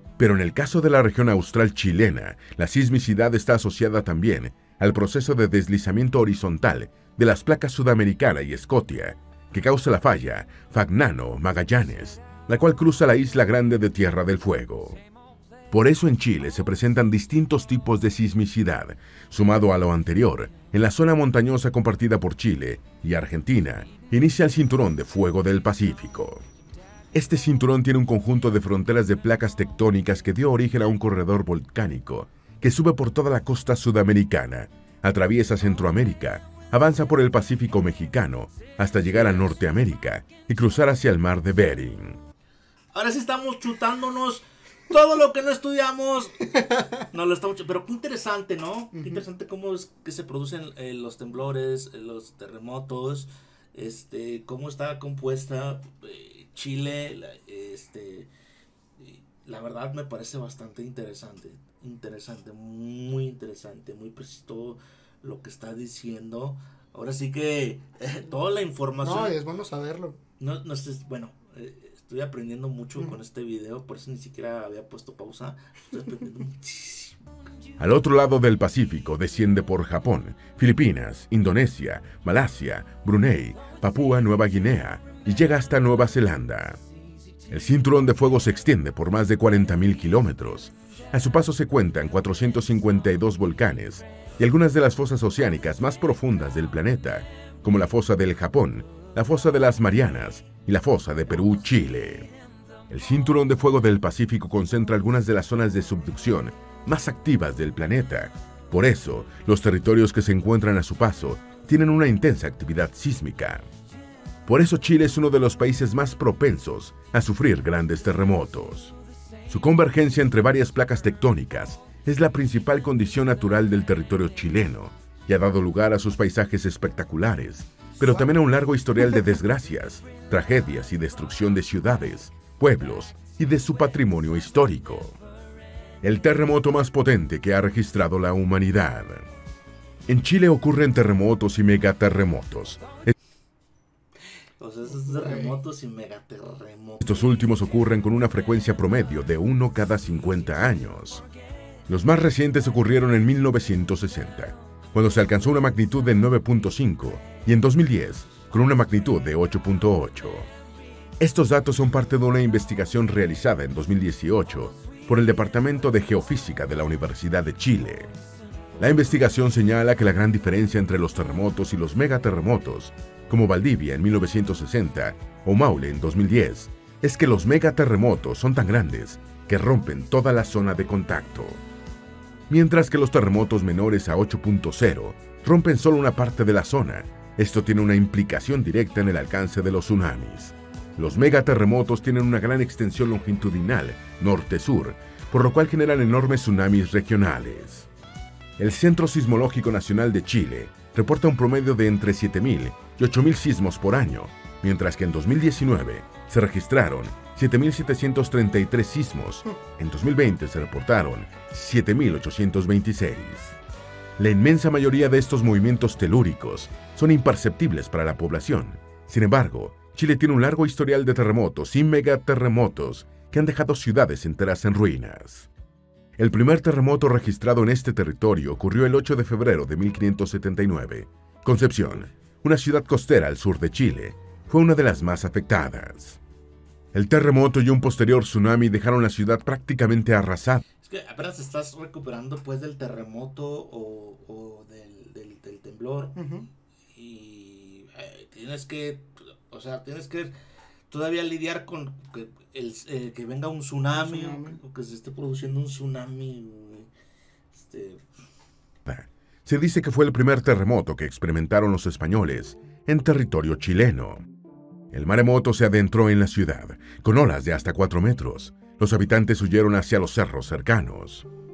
Pero en el caso de la región austral chilena, la sismicidad está asociada también al proceso de deslizamiento horizontal de las placas sudamericana y Escotia, que causa la falla Fagnano-Magallanes, la cual cruza la isla grande de Tierra del Fuego. Por eso en Chile se presentan distintos tipos de sismicidad, sumado a lo anterior, en la zona montañosa compartida por Chile y Argentina, inicia el cinturón de fuego del Pacífico. Este cinturón tiene un conjunto de fronteras de placas tectónicas que dio origen a un corredor volcánico que sube por toda la costa sudamericana, atraviesa Centroamérica, avanza por el Pacífico mexicano hasta llegar a Norteamérica y cruzar hacia el mar de Bering. Ahora sí estamos chutándonos todo lo que no estudiamos. No lo estamos, pero qué interesante, ¿no? Qué interesante cómo es que se producen eh, los temblores, eh, los terremotos, este, cómo está compuesta eh, Chile, la, este, la verdad me parece bastante interesante, interesante, muy interesante, muy preciso lo que está diciendo. Ahora sí que toda la información... No, es bueno saberlo. No, no bueno, eh, estoy aprendiendo mucho con este video, por eso ni siquiera había puesto pausa. Estoy aprendiendo muchísimo. Al otro lado del Pacífico desciende por Japón, Filipinas, Indonesia, Malasia, Brunei, Papúa Nueva Guinea, y llega hasta Nueva Zelanda. El cinturón de fuego se extiende por más de 40.000 kilómetros. A su paso se cuentan 452 volcanes y algunas de las fosas oceánicas más profundas del planeta, como la fosa del Japón, la fosa de las Marianas y la fosa de Perú-Chile. El cinturón de fuego del Pacífico concentra algunas de las zonas de subducción más activas del planeta. Por eso, los territorios que se encuentran a su paso tienen una intensa actividad sísmica. Por eso Chile es uno de los países más propensos a sufrir grandes terremotos. Su convergencia entre varias placas tectónicas es la principal condición natural del territorio chileno y ha dado lugar a sus paisajes espectaculares, pero también a un largo historial de desgracias, tragedias y destrucción de ciudades, pueblos y de su patrimonio histórico. El terremoto más potente que ha registrado la humanidad. En Chile ocurren terremotos y megaterremotos. O sea, esos terremotos y megaterremotos. Estos últimos ocurren con una frecuencia promedio de uno cada 50 años. Los más recientes ocurrieron en 1960, cuando se alcanzó una magnitud de 9.5, y en 2010, con una magnitud de 8.8. Estos datos son parte de una investigación realizada en 2018 por el Departamento de Geofísica de la Universidad de Chile. La investigación señala que la gran diferencia entre los terremotos y los megaterremotos como Valdivia en 1960 o Maule en 2010, es que los megaterremotos son tan grandes que rompen toda la zona de contacto. Mientras que los terremotos menores a 8.0 rompen solo una parte de la zona, esto tiene una implicación directa en el alcance de los tsunamis. Los megaterremotos tienen una gran extensión longitudinal, norte-sur, por lo cual generan enormes tsunamis regionales. El Centro Sismológico Nacional de Chile reporta un promedio de entre 7.000 y 8.000 sismos por año, mientras que en 2019 se registraron 7.733 sismos. En 2020 se reportaron 7.826. La inmensa mayoría de estos movimientos telúricos son imperceptibles para la población. Sin embargo, Chile tiene un largo historial de terremotos y megaterremotos que han dejado ciudades enteras en ruinas. El primer terremoto registrado en este territorio ocurrió el 8 de febrero de 1579. Concepción, una ciudad costera al sur de Chile, fue una de las más afectadas. El terremoto y un posterior tsunami dejaron la ciudad prácticamente arrasada. Es que apenas estás recuperando pues del terremoto o, del, del, temblor. Y eh, tienes que, o sea, tienes que todavía lidiar con que, el, eh, que venga un tsunami, O, que se esté produciendo un tsunami. Este... Se dice que fue el primer terremoto que experimentaron los españoles en territorio chileno. El maremoto se adentró en la ciudad, con olas de hasta 4 metros. Los habitantes huyeron hacia los cerros cercanos.